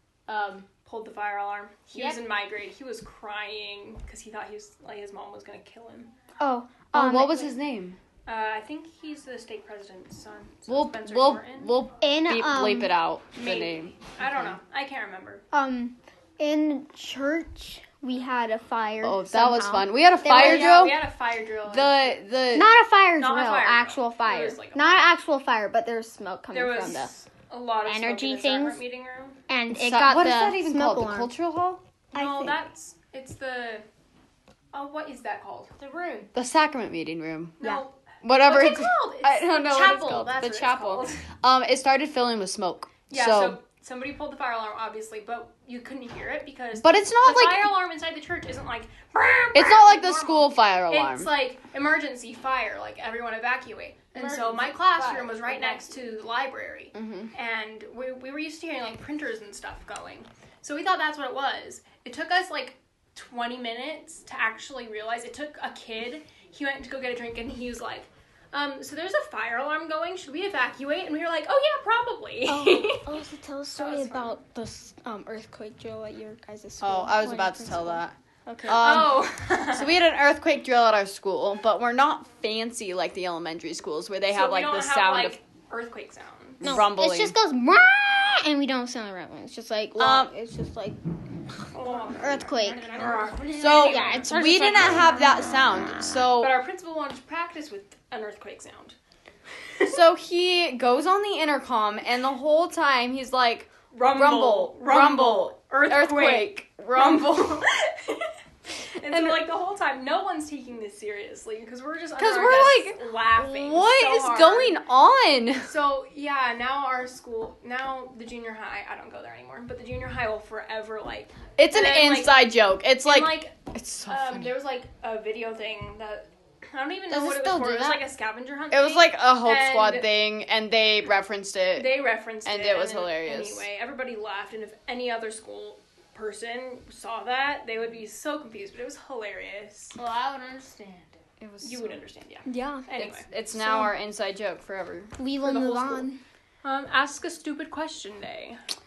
um, Pulled the fire alarm. He was Yep. in my grade. He was crying because he thought he was like his mom was gonna kill him. Oh, Oh, um, what was his name? Uh, I think he's the state president's son. So We'll Spencer we'll Norton. we'll in beep, um, bleep it out the maybe. name. I don't know. I can't remember. um in church we had a fire. Oh, that was somehow. fun. We had a They fire were- drill. We had a fire drill. the the Not a fire Not a drill, fire drill. actual It fire. was like a- Not an actual fire, but there was smoke coming there from the was a lot of smoke energy in the servant things. meeting room. and So- it got what the is that even smoke called? alarm. The cultural hall? I no, think. that's it's the. Oh, what is that called? the room. The sacrament meeting room. No, Whatever what's it's it called? It's I don't know what it's Chapel. called. That's The what it's chapel. called. um it started filling with smoke. Yeah, so, so, somebody pulled the fire alarm, obviously, but you couldn't hear it because but it's the not like fire alarm inside the church isn't like. it's not like the normal. school fire alarm. It's like emergency fire, like everyone evacuate. And so my classroom was right next to the library, Mm-hmm. and we we were used to hearing like printers and stuff going. So we thought that's what it was. It took us like 20 minutes to actually realize. It took a kid. He went to go get a drink, and he was like. Um, so there's a fire alarm going. Should we evacuate? And we were like, "Oh yeah, probably." Oh. Um, I was to Oh, tell a story about the um, earthquake drill at your guys' school. oh, I was about to tell that. Okay. Um, oh, so we had an earthquake drill at our school, but we're not fancy like the elementary schools where they So have we like don't the have, sound like, of earthquake sound. rumbling. It just goes "Wah!" and we don't sound rumbling. It's just like Um, um, it's just like earthquake. so Yeah, it's we didn't have that sound. So But our principal wanted to practice with an earthquake sound. so he goes on the intercom and the whole time he's like rumble, rumble, earthquake, rumble. and so, like the whole time, no one's taking this seriously because we're just because 'Cause we're, like laughing. What so is hard. going on? So yeah, now our school, now the junior high. I don't go there anymore, but the junior high will forever like It's an And then, like- inside joke. It's like, and, like it's so um, funny. there was like a video thing that I don't even know Does it what it still was for. do It was that? like a scavenger hunt. it was thing. like a Hope and- Squad thing, and they referenced it. they referenced And it, it was then hilarious. Anyway, everybody laughed, and if any other school person saw that, they would be so confused. But it was hilarious. Well, I would understand. it was You so- would understand, yeah. Yeah, Anyway, It's, it's now our inside joke forever. we will the whole move school. on. um, ask a stupid question day.